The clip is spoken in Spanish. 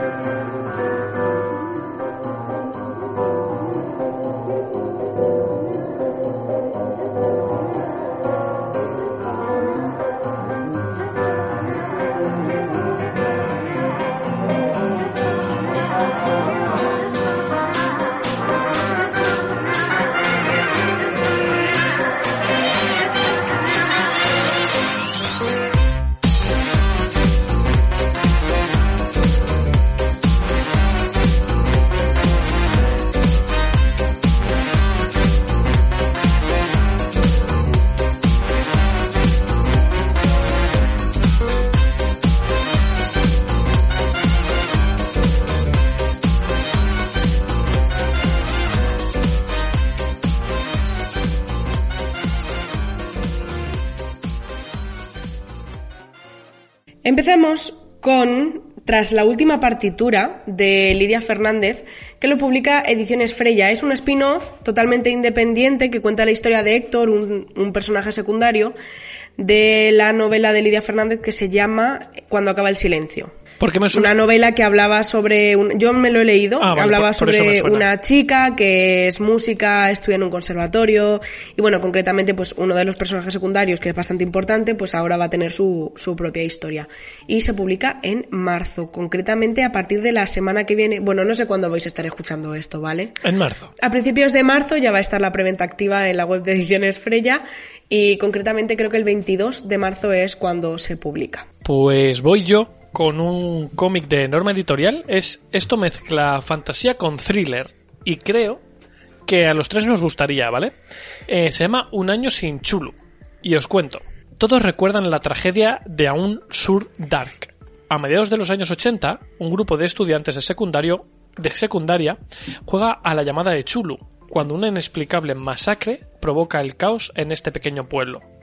Empezamos con tras la última partitura de Lidia Fernández, que lo publica Ediciones Freya. Es un spin-off totalmente independiente que cuenta la historia de Héctor, un, un personaje secundario, de la novela de Lidia Fernández que se llama Cuando acaba el silencio. Porque me suena... Una novela que hablaba sobre. Un, yo me lo he leído. Ah, vale, hablaba por- por sobre una chica que es música, estudia en un conservatorio. Y bueno, concretamente, pues uno de los personajes secundarios, que es bastante importante, pues ahora va a tener su, su propia historia. Y se publica en marzo, concretamente a partir de la semana que viene. Bueno, no sé cuándo vais a estar escuchando esto, ¿vale? En marzo. A principios de marzo ya va a estar la preventa activa en la web de Ediciones Freya. Y concretamente creo que el 22 de marzo es cuando se publica. Pues voy yo con un cómic de Norma Editorial. Es esto mezcla fantasía con thriller y creo que a los tres nos gustaría, ¿vale? Eh, se llama Un año sin Chulu y os cuento. Todos recuerdan la tragedia de Aun Sur Dark. A mediados de los años 80, un grupo de estudiantes de secundario de secundaria juega a la llamada de Chulu, cuando una inexplicable masacre provoca el caos en este pequeño pueblo.